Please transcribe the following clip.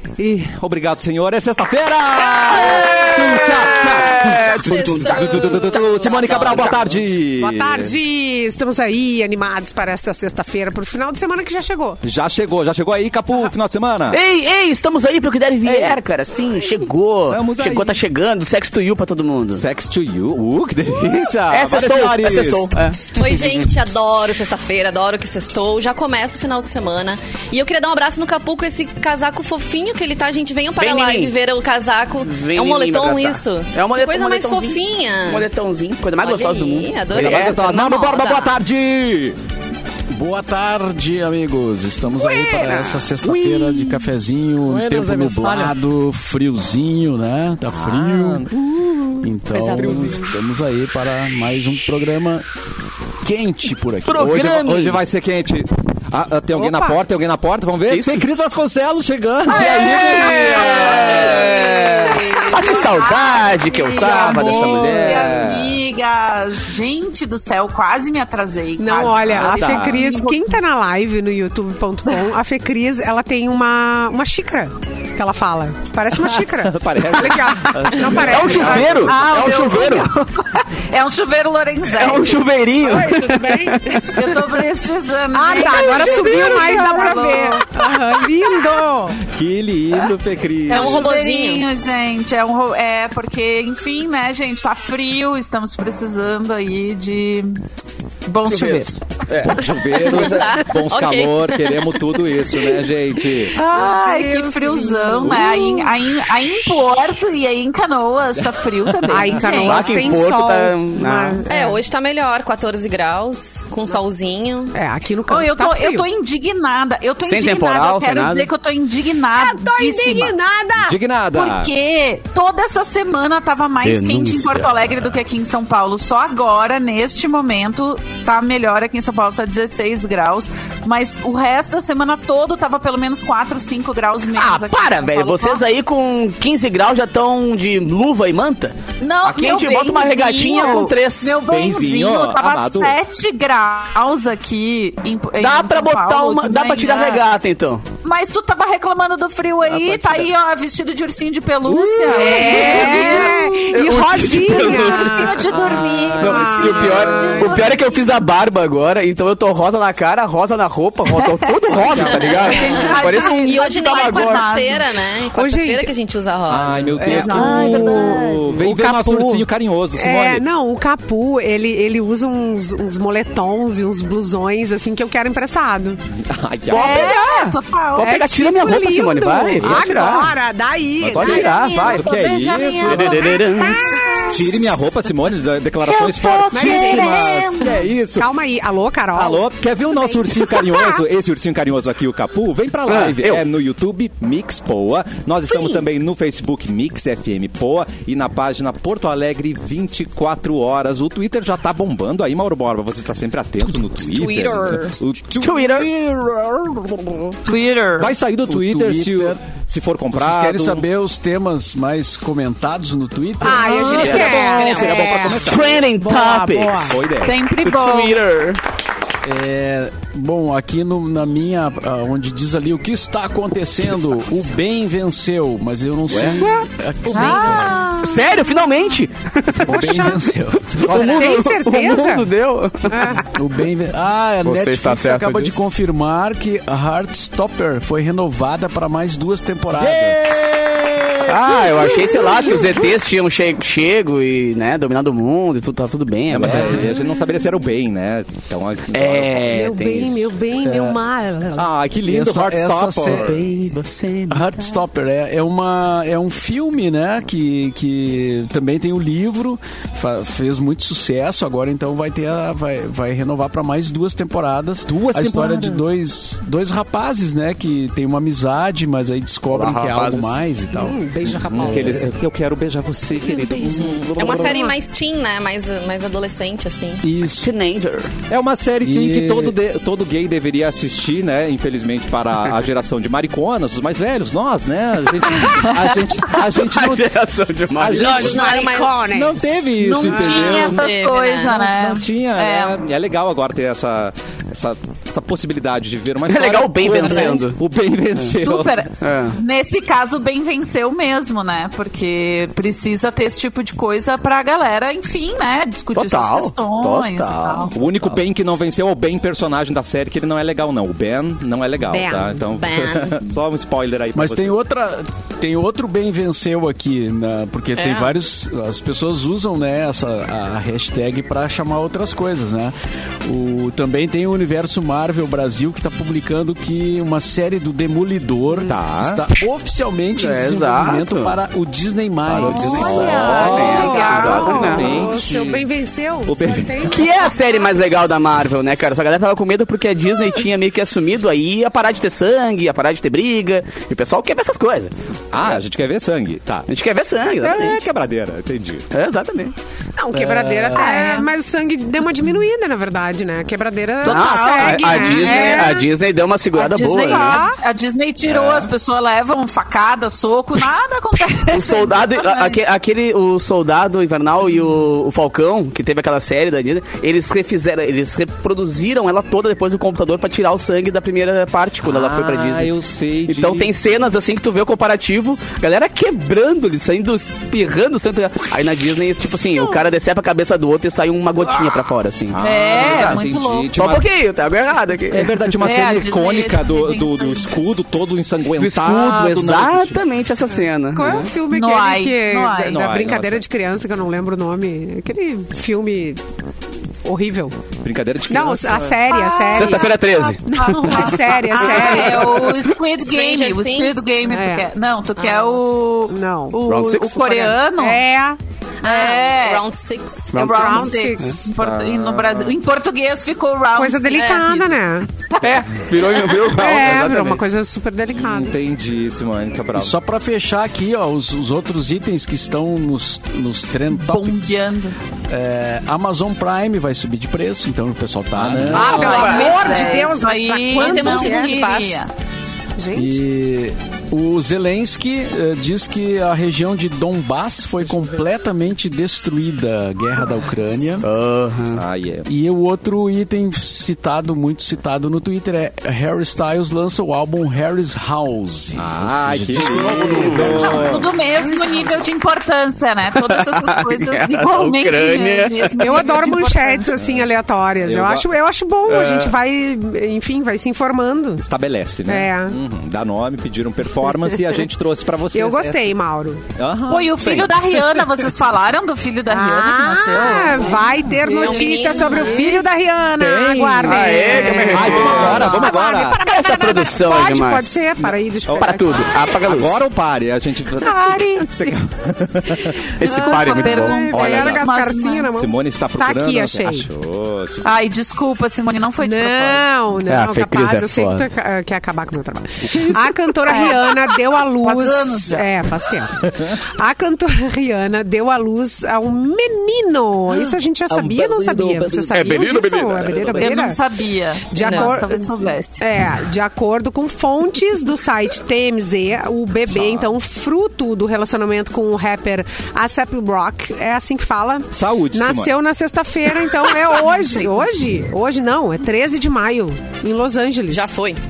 E obrigado, senhor. É sexta-feira! Tum, tchá, tchá. Tum, tum, tum, tum, tum, tum. Simone Cabral, boa tarde! Boa tarde! Estamos aí animados para essa sexta-feira, para o final de semana que já chegou. Já chegou, já chegou aí, Capu, final de semana? Ei, ei, estamos aí pro que der e vier, cara. Sim, chegou. Estamos chegou, aí. tá chegando. Sex to you pra todo mundo. Sex to you. Uh, que delícia! É sextou, Várias é senhores. sextou. É. Oi, gente, adoro sexta-feira, adoro que sextou. Já começa o final de semana. E eu queria dar um abraço no Capu com esse casaco fofinho que ele tá. Gente, venham para Vem, a live neném. ver o casaco. Vem, é um menino, moletom abraçar. isso. É um Que moletom. coisa mais moletomzinho. Um fofinha. moletomzinho, coisa mais Olha gostosa do aí, mundo. adorei. Coisa mais Essa Agora tá. gostosa. tá na Nando Borba, moda. boa tarde! Boa tarde, amigos. Estamos aí para essa sexta-feira de cafezinho, um tempo nublado, friozinho, né? Ah. Tá frio. Uh, Então, estamos aí para mais um programa quente por aqui. Pro- Hoje, Grande. hoje vai ser quente. Ah, ah, tem alguém na Opa. porta, tem alguém na porta, vamos ver. Que isso? Tem Cris Vasconcelos chegando. E aí, É. Mas que saudade que eu tava dessa Amigos e mulher. amigas. Gente do céu, quase me atrasei. Não, quase. olha, a tá. Fecris, quem tá na live no youtube.com, a Fecris, ela tem uma, uma xícara que ela fala. Parece uma xícara. Parece. Tá Olha aqui, ó. Não parece. É um chuveiro? Ah, é um meu- chuveiro? É um chuveiro Lorenzetti. É um chuveirinho? Oi, tudo bem? Eu tô precisando. Ah, gente. tá. Agora subiu mais, dá pra Alô. ver. Aham, lindo! Que lindo, Fê Cris. É um robozinho. chuveirinho, gente. É, um, ro- é porque, enfim, né, gente, tá frio, estamos precisando aí de bons chuveiros. Chuveiros, Tá um bons Ok. calor, queremos tudo isso, né, gente? Ai, Meu Deus, que que friozão, lindo. né? Aí, em- aí, em- aí em Porto e aí em Canoas tá frio também. Aí, gente. Ah, Canoas Lá em tem Porto sol. tá- mas- É, hoje tá melhor, 14 graus, com solzinho. É, aqui no Ô, canto eu, tá tô, frio. eu tô indignada. Eu tô Sem indignada. temporal, eu sem quero nada. dizer que eu tô indignada. Tô Tá. indignada! Tá. Dignada. Porque toda essa semana tava mais Denúncia. quente em Porto Alegre do que aqui em São Paulo. Só agora, neste momento, tá melhor aqui em São Paulo, tá 16 graus. Mas o resto da semana todo tava pelo menos 4, 5 graus menos. Ah, aqui em para, São velho. Paulo. Vocês aí com 15 graus já estão de luva e manta? Não, Aqui a meu gente bota uma benzinho, regatinha com três. Meu benzinho, Benzinho, tava amado. 7 graus aqui em, em Dá São pra botar Paulo uma. de Dá pra tirar manhã. regata, então. Mas tu tava reclamando do frio aí, pra tá aí, ó, vestido de ursinho de pelúcia. É! E rosinha! Ursinho de dormir. Ah. Não, e o, pior, o pior é que eu fiz a barba agora, então eu tô rosa na cara, rosa na roupa, rosa, tô todo rosa, tá ligado? Gente, tá Parece um É. E hoje nem é tamagotchi. quarta-feira, né? É Quarta-feira gente. que a gente usa rosa. Ai, meu Deus. É. Ai, Uh, verdade. Vem O ver o nosso Capu. ursinho carinhoso, É, Simone. não, o Capu, ele, ele usa uns, uns moletons e uns blusões, assim, que eu quero emprestado. tipo Ai, que Bom, amor. É, total. Pode pegar, tira minha roupa, Simone, vai, vai tirar. Agora, daí. Mas pode daí. tirar, vai. que é isso? Tire minha roupa, Simone. de- Declarações Eu tô fortíssimas. querendo. Que é isso? Calma aí. Alô, Carol? Alô, quer ver o nosso ursinho carinhoso? Esse ursinho carinhoso aqui, o Capu, vem pra live. Ah, eu. é no YouTube Mix Poa. Nós estamos também no Facebook Mix FM Poa e na página Porto Alegre 24 horas. O Twitter já tá bombando aí, Mauro Borba. Você tá sempre atento no Twitter. Twitter. O Twitter. Twitter. Vai sair do Twitter, se, o- Twitter. se for comprado. Vocês querem saber os temas mais comentados no Twitter? Ah, eu diria que seria é. bom, seria bom pra É. começar. Trending Boa, Topics. boa. Boa ideia. Sempre O bom. Twitter. É, bom, aqui no- na minha, ah, onde diz ali o que está acontecendo, o bem venceu, mas eu não sei. O Sério, finalmente. bem, o bem venceu. O mundo, Tem certeza? O mundo deu. O bem ven- Ah, a Você está Netflix certo acaba de disso? confirmar que a Heartstopper foi renovada para mais duas temporadas. Ah, eu achei, sei lá, que os ETs tinham che chego e, né, dominado o mundo e tudo, tá tudo bem. É, agora. mas é, a gente não saberia se era o bem, né? Então, agora- É, Meu tem bem, isso. meu bem, É. meu mal. Ah, que lindo, Essa- essa Heartstopper. série- Bem, você me- Heartstopper é, é, uma, é um filme, né? Que, que também tem o livro, fa- fez muito sucesso, agora então vai ter a, vai, vai renovar para mais duas temporadas. Duas A história temporadas. de dois, dois rapazes, né? Que tem uma amizade, mas aí descobrem Olá, que é rapazes. algo mais e tal. Hum, Beijo, Tá rapaz. Aqueles- É eu quero beijar você, querido. É uma série mais teen, né? Mais, mais adolescente, assim. Isso. Teenager. É uma série teen E- que todo, de- todo gay deveria assistir, né? Infelizmente, para a geração de mariconas, os mais velhos, nós, né? A gente, a gente, a gente Geração de A gente- Nós não era mais- não, não teve isso, Não entendeu? tinha Não essas teve, coisas, né? né? Não tinha, É. né? E é legal agora ter essa, essa, essa possibilidade de ver uma É legal história o bem toda. vencendo. O bem venceu. Super. É. Nesse caso, bem venceu mesmo, né? Porque precisa ter esse tipo de coisa pra galera, enfim, né? Discutir Total, suas questões total. e O Tá. único bem que não venceu é o bem personagem da série, que ele não é legal, não. O Ben não é legal, Ben. tá? Então, Ben. só um spoiler aí pra Mas você. tem outra, tem outro bem venceu aqui, né? porque É. tem vários, as pessoas usam né essa a hashtag pra chamar outras coisas, né? O também tem o universo Marvel Brasil que tá publicando que uma série do Demolidor Tá. está oficialmente em É, desenvolvimento exato. para o Disney+. Olha, É, tal. legal. né? Gente. O seu bem venceu. um. O bem- sorteio. Que é a série mais legal da Marvel, né, cara? Só a galera tava com medo porque a Disney tinha meio que assumido aí a parar de ter sangue, a parar de ter briga. E o pessoal quer ver essas coisas. Ah, a gente quer ver sangue. Tá. A gente quer ver sangue, É, exatamente. é quebradeira, entendi. É, exatamente. Não, quebradeira É. até. Mas o sangue deu uma diminuída, na verdade, né? Quebradeira Ah, segue, a, a né? Disney, É. a Disney deu uma segurada A Disney, boa, né? É. né? a Disney tirou, as pessoas levam facada, soco, nada acontece. O soldado, né? a- aque- aquele, o soldado invernal e o, o Falcão, que teve aquela série da Disney, eles refizeram, eles reproduziram ela toda depois do computador pra tirar o sangue da primeira parte quando ela foi pra Ah, Disney. eu sei Então disso. tem cenas assim que tu vê o comparativo, galera quebrando, ele saindo, espirrando, saindo... aí na Disney, tipo assim, o cara decepa a cabeça do outro e sai uma gotinha pra fora, assim. É, exato, muito louco. Tinha Só um uma- pouquinho, tá algo errado aqui. Ah, É verdade, tinha uma É, a cena Disney- icônica do, Disney do, tem do sangue. escudo todo ensanguentado. Do escudo, não existe. Tá exatamente essa cena. Qual é o né? filme No aquele Ai, que. no da- Ai. da No Ai, brincadeira nossa. de criança, que eu não lembro o nome. Aquele filme horrível. Brincadeira de Não, criança. a série, a série. é. Sexta-feira 13. Não, a série, a Ah, série. é o Squid Game. Stranger O Squid Things? Game tu É. quer. Não, tu quer o. Não. O, Round six? tá o coreano? É. É. Ah, Round Six. É o Round Ah. Round six. Six. Em portu- e No Brasil. Em português ficou Round Coisa six. delicada, né? É, virou, virou É, exatamente. virou uma coisa super delicada. Ah, Entendi, Simônica E Bravo. Só pra fechar aqui, ó, os, os outros itens que estão nos, nos trend topics. Bombeando. É, Amazon Prime vai subir de preço, então o pessoal tá, né? Ah, pelo amor de Deus, é isso mas pra é? aí quando? Tem um segundo de paz. iria. Gente, E o Zelensky eh, diz que a região de Donbass foi completamente destruída, guerra da Ucrânia. Ah, yeah. E o outro item citado, muito citado no Twitter é Harry Styles lança o álbum Harry's House. Ai, que lindo. É. Tudo mesmo nível de importância, né? Todas essas coisas guerra igualmente. da Ah, Ucrânia. né? Mesmo eu nível adoro de manchetes É. assim aleatórias. Eu Eu, go- acho, eu acho bom, a gente vai, enfim, vai se informando. Estabelece, né? É. Uhum, dá nome, pediram performance e a gente trouxe pra vocês. Eu gostei, Mauro. Aham. Pô, e o filho da Rihanna, vocês falaram do filho da Rihanna que Ah, nasceu? vai ter notícia menino, sobre o né? filho da Rihanna. Tem. Aguardem. Aê, que me Ai, vamos agora, vamos agora. Essa produção é pode, demais. pode ser. Para aí, deixa eu Para pegar. tudo, apaga a luz. Agora ou pare? A gente. Esse pare é muito bom. pergunta. Olha, Pegaram não. as carcinhas na mão. Simone está procurando. Tá aqui, né? achei. Achou. Ai, desculpa, Simone, não foi de propósito. Não, É, a não, Fê capaz. Cris é eu sei que foda. tu eh, quer acabar com o meu trabalho. A cantora Rihanna deu à luz. Faz anos já. É, faz tempo. A cantora Rihanna deu à luz a um menino. Isso a gente um já sabia ou não sabia? Você sabia? É menino, menino. É menino, Eu menino. não sabia. De Não, tá acordo- Talvez soubesse. É, de acordo com fontes do site TMZ, o bebê, então, fruto do relacionamento com o rapper A$AP Rock, é assim que fala. Saúde, Nasceu Simone. na sexta-feira, então é hoje. hoje? Hoje não, é 13 de maio, em Los Angeles. Já foi.